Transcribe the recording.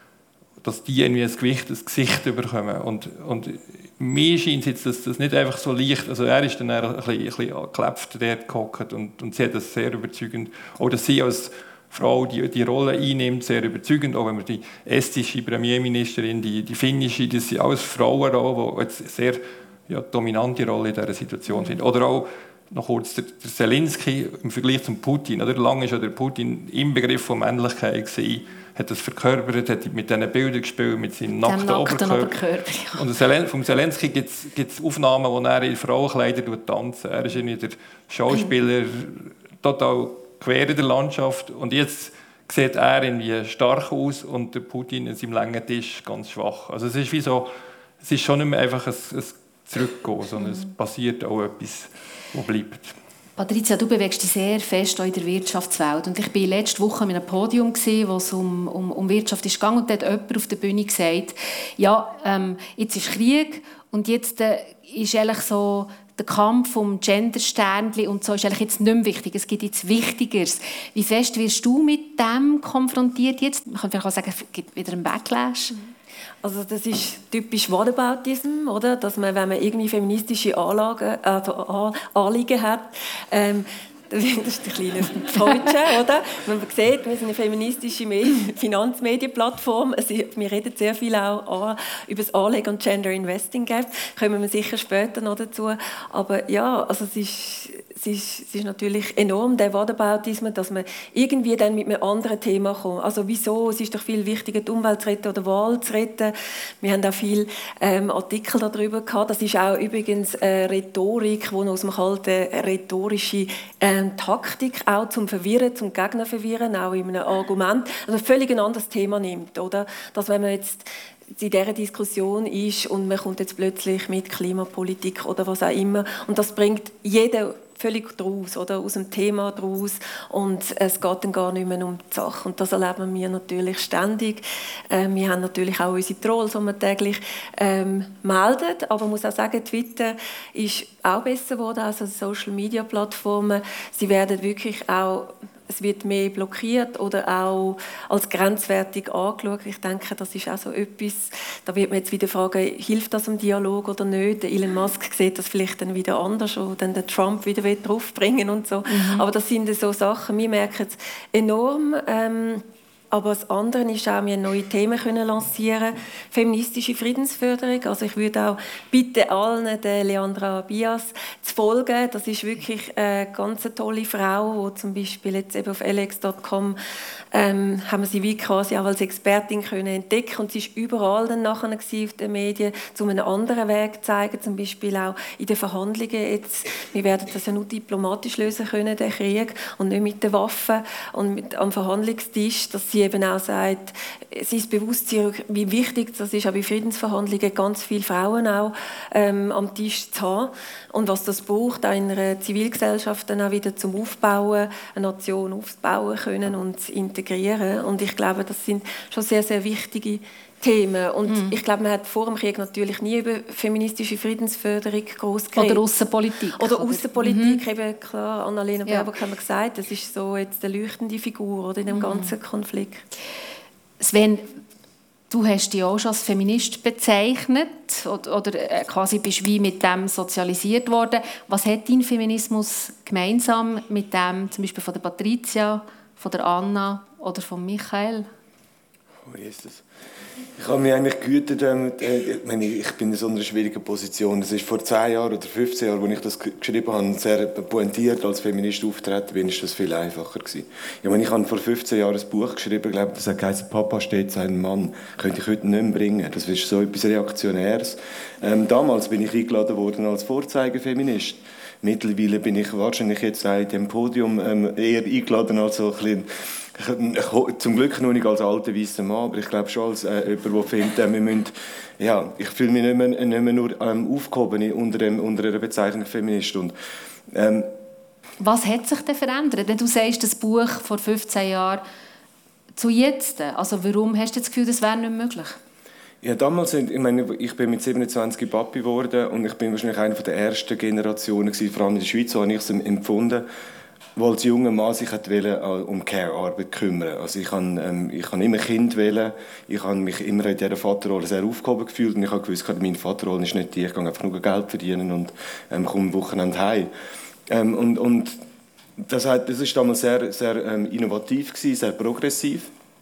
Dass die irgendwie ein Gewicht, ein Gesicht bekommen. Und, und mir scheint es dass das nicht einfach so leicht, also er ist dann ein bisschen, ein bisschen geklebt dort gehockt und, und sie hat das sehr überzeugend, auch dass sie als Frau die, die Rolle einnimmt, sehr überzeugend, auch wenn man die estische Premierministerin, die, die finnische, das sind alles Frauen, die jetzt sehr ja, dominante Rolle in dieser Situation finden. Oder auch noch kurz der, der Zelensky im Vergleich zum Putin. Oder? Lange war der Putin im Begriff von Männlichkeit. Gewesen, hat das verkörpert, hat mit diesen Bildern gespielt, mit seinem nackten, nackten Oberkörper. Oberkörper ja. Und Zelen vom Zelensky gibt es Aufnahmen, wo er in Frauenkleider tanzt. Er ist irgendwie der Schauspieler, total quer in der Landschaft. Und jetzt sieht er irgendwie stark aus und der Putin in seinem langen Tisch ganz schwach. Also es ist wie so, es ist schon nicht mehr einfach ein, ein Zurückgehen, sondern es passiert auch etwas wo bleibt. Patricia, du bewegst dich sehr fest in der Wirtschaftswelt. Und ich war letzte Woche an einem Podium, wo es um, um, um Wirtschaft ist gegangen und da hat jemand auf der Bühne gesagt, ja, ähm, jetzt ist Krieg und jetzt äh, ist ehrlich so der Kampf um Gendersternchen und so ist eigentlich jetzt nicht mehr wichtig. Es gibt jetzt Wichtigeres. Wie fest wirst du mit dem konfrontiert jetzt? Man kann vielleicht auch sagen, es gibt wieder einen Backlash. Also das ist typisch Whataboutism, oder? Dass man, wenn man irgendwie feministische Anlagen, also Anliegen hat, ähm, das ist der kleine Freudsche, oder? Man sieht, wir sind eine feministische Finanzmedienplattform. Wir reden sehr viel auch über das Anlegen und Gender Investing Gap. Kommen wir sicher später noch dazu. Aber ja, also es ist es ist, es ist natürlich enorm, der Whataboutismus, dass man irgendwie dann mit einem anderen Thema kommt. Also wieso? Es ist doch viel wichtiger, die Umwelt zu retten oder Wald zu retten. Wir haben auch viele ähm, Artikel darüber gehabt. Das ist auch übrigens eine Rhetorik, die aus dem Kalten rhetorische ähm, Taktik auch zum Verwirren, zum Gegner verwirren, auch in einem Argument, also völlig ein anderes Thema nimmt, oder? Dass wenn man jetzt in dieser Diskussion ist und man kommt jetzt plötzlich mit Klimapolitik oder was auch immer und das bringt jeder völlig draus, oder aus dem Thema draus und es geht dann gar nicht mehr um die Sache und das erleben wir natürlich ständig. Ähm, wir haben natürlich auch unsere Trolls, die wir täglich ähm, melden, aber man muss auch sagen, Twitter ist auch besser geworden als Social Media Plattformen. Sie werden wirklich auch es wird mehr blockiert oder auch als grenzwertig angeschaut. Ich denke, das ist auch so etwas, da wird man jetzt wieder fragen, hilft das im Dialog oder nicht? Der Elon Musk sieht das vielleicht dann wieder anders oder dann der Trump wieder draufbringen und so. Mhm. Aber das sind so Sachen, wir merken es enorm, ähm, aber das andere ist auch, wir neue Themen können lancieren Feministische Friedensförderung. Also ich würde auch bitten allen, der Leandra Bias zu folgen. Das ist wirklich eine ganz tolle Frau, die zum Beispiel jetzt eben auf alex.com ähm, haben wir sie wie quasi auch als Expertin können entdecken und sie ist überall dann nachher auf den Medien, um einen anderen Weg zu zeigen, zum Beispiel auch in den Verhandlungen jetzt. Wir werden das ja nur diplomatisch lösen können, den Krieg, und nicht mit den Waffen und mit, am Verhandlungstisch, dass sie eben auch sagt, sie ist bewusst, wie wichtig das ist, auch bei Friedensverhandlungen ganz viele Frauen auch ähm, am Tisch zu haben und was das braucht, einer Zivilgesellschaft dann auch wieder zum Aufbauen, eine Nation aufbauen können und integrieren. Und ich glaube, das sind schon sehr, sehr wichtige Themen. Und mhm. ich glaube, man hat vor dem Krieg natürlich nie über feministische Friedensförderung groß geredet. Oder Außenpolitik. Oder Außenpolitik, mhm. eben klar, Annalena ja. Baerbock haben wir gesagt, das ist so jetzt eine leuchtende Figur oder in dem mhm. ganzen Konflikt. Sven, Du hast dich auch schon als Feminist bezeichnet oder, oder äh, quasi bist wie mit dem sozialisiert worden. Was hat dein Feminismus gemeinsam mit dem zum Beispiel von der Patricia, von der Anna oder von Michael? Oh Jesus. Ich habe mich eigentlich gehütet, ähm, äh, ich, meine, ich bin in so einer schwierigen Position. Es ist vor 10 Jahren oder 15 Jahren, als ich das geschrieben habe, sehr pointiert als Feminist auftreten bin, ist das viel einfacher gewesen. Ich meine, ich habe vor 15 Jahren ein Buch geschrieben, glaube das heißt Papa steht sein Mann. Könnte ich heute nicht mehr bringen. Das ist so etwas Reaktionäres. Ähm, damals bin ich eingeladen worden als Vorzeigefeminist. Mittlerweile bin ich wahrscheinlich jetzt seit dem Podium ähm, eher eingeladen als so ein bisschen zum Glück noch nicht als alter weißer Mann, aber ich glaube schon als äh, jemand, der findet, äh, wir müssen, ja, ich fühle mich nicht mehr, nicht mehr nur ähm, aufgehoben unter, dem, unter einer Bezeichnung Feminist. Und, ähm, Was hat sich denn verändert? Wenn du sagst, das Buch vor 15 Jahren zu jetzt, also warum hast du das Gefühl, das wäre nicht möglich? Ja, damals ich meine, ich bin mit 27 Papi geworden und ich bin wahrscheinlich einer der ersten Generationen gewesen, vor allem in der Schweiz, so habe ich es empfunden, wo als junger Mann sich wollte, äh, um Care-Arbeit kümmern. Also ich habe, ähm, ich habe immer Kind wählen. Ich habe mich immer in dieser Vaterrolle sehr aufgehoben gefühlt und ich habe gewusst, meine Vaterrolle ist nicht die, ich gehe einfach nur Geld verdienen und ähm, komme am Wochenende heim. Ähm, und, und das, hat, das ist damals sehr, sehr ähm, innovativ gewesen, sehr progressiv.